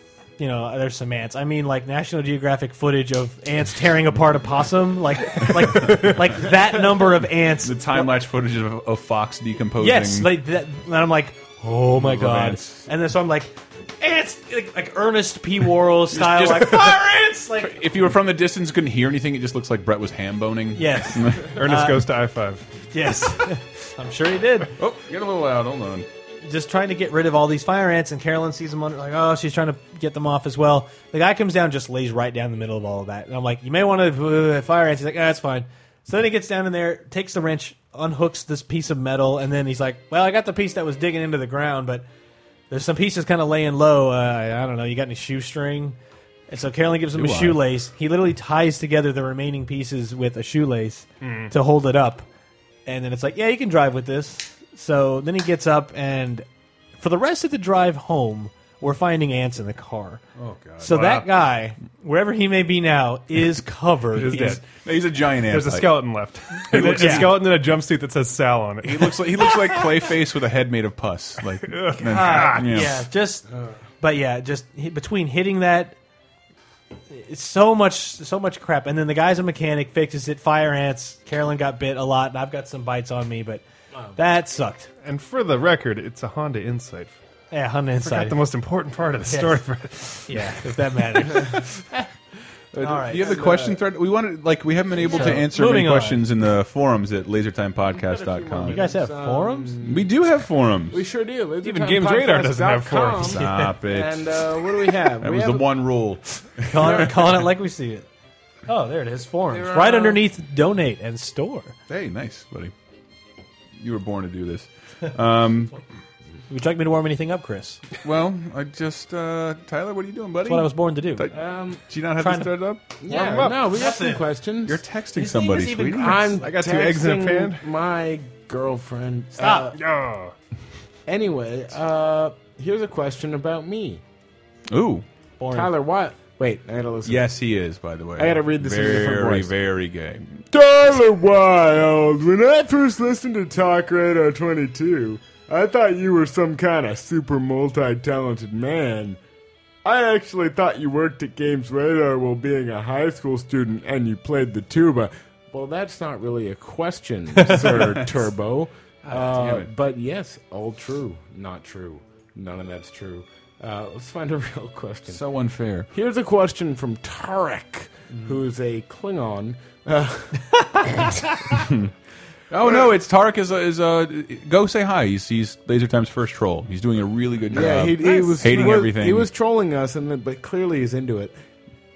you know, there's some ants. I mean like National Geographic footage of ants tearing apart a possum, like like like that number of ants. The time lapse footage of, of Fox decomposing. yes, like that, and I'm like, oh my god. ants. And then so I'm like, ants, like, like Ernest P. Worrell style, just- like fire ants, like if you were from the distance, couldn't hear anything. It just looks like Brett was ham boning. yes, Ernest goes to I five. yes. I'm sure he did. Oh, get a little loud. Hold on. just trying to get rid of all these fire ants, and Carolyn sees them under, like, oh, she's trying to get them off as well. The guy comes down, just lays right down the middle of all of that, and I'm like, you may want to uh, fire ants. He's like, ah, that's fine. So then he gets down in there, takes the wrench, unhooks this piece of metal, and then he's like, well, I got the piece that was digging into the ground, but there's some pieces kind of laying low. Uh, I I don't know. You got any shoestring? And so Carolyn gives him Do a I? shoelace. He literally ties together the remaining pieces with a shoelace Hmm. to hold it up. And then it's like, yeah, you can drive with this. So then he gets up, and for the rest of the drive home, we're finding ants in the car. Oh god. so Wow. that guy, wherever he may be now, is covered. Is He's- dead. he's a giant ant. There's a type. skeleton left. And a Yeah. skeleton in a jumpsuit that says Sal on He it. looks like he looks like Clayface with a head made of pus. Like, yeah. yeah, just but yeah, just hi- between hitting that, it's so much so much crap. And then the guy's a mechanic, fixes it. Fire ants. Carolyn got bit a lot, and I've got some bites on me, but that sucked. And for the record, it's a Honda Insight. Yeah, Honda Forgot inside. the most important part of the Yes. story. For yeah, if that matters. Uh, do- All right. Do you have the question thread? We wanted like we haven't been able to So, answer many moving on. questions in the forums at you lasertimepodcast.com. guys have forums? We do have forums. We sure do. It's Even Games Radar doesn't have timepodcast.com. forums. Stop it. And uh, what do we have? that we was have the one rule. calling, it, calling it like we see it. Oh, there it is. Forums There are- uh, right underneath donate and store. Hey, nice, buddy. You were born to do this. Um, Would you like me to warm anything up, Chris? That's Well, I just uh, Tyler, what are you doing, buddy? what I was born to do. Did I- Um, did you not have trying this to- thread up? yeah, up. no, we got That's some it. questions. You're texting His name somebody, is even sweetie. I'm I got two eggs and a texting pan. My girlfriend. Stop. Uh, Oh. anyway, uh, here's a question about me, Ooh. Born. Tyler. What? Wait, I gotta listen. Yes, he is. By the way, I gotta read this in a Very, different voice. very gay. Tyler Wild, when I first listened to Talk Radar 22, I thought you were some kind of super multi talented man. I actually thought you worked at Games Radar while being a high school student and you played the tuba. Well, that's not really a question, Sir Turbo. Uh, damn it. but yes, all true. Not true. None of that's true. Uh, let's find a real question. So unfair. Here's a question from Tarek, who's a Klingon. Oh no, it's Tarek is a, is a go say hi. He's he's Laser Time's first troll. He's doing a really good job. Yeah, he, he was hating he was- everything. He was trolling us, and then- but clearly he's into it.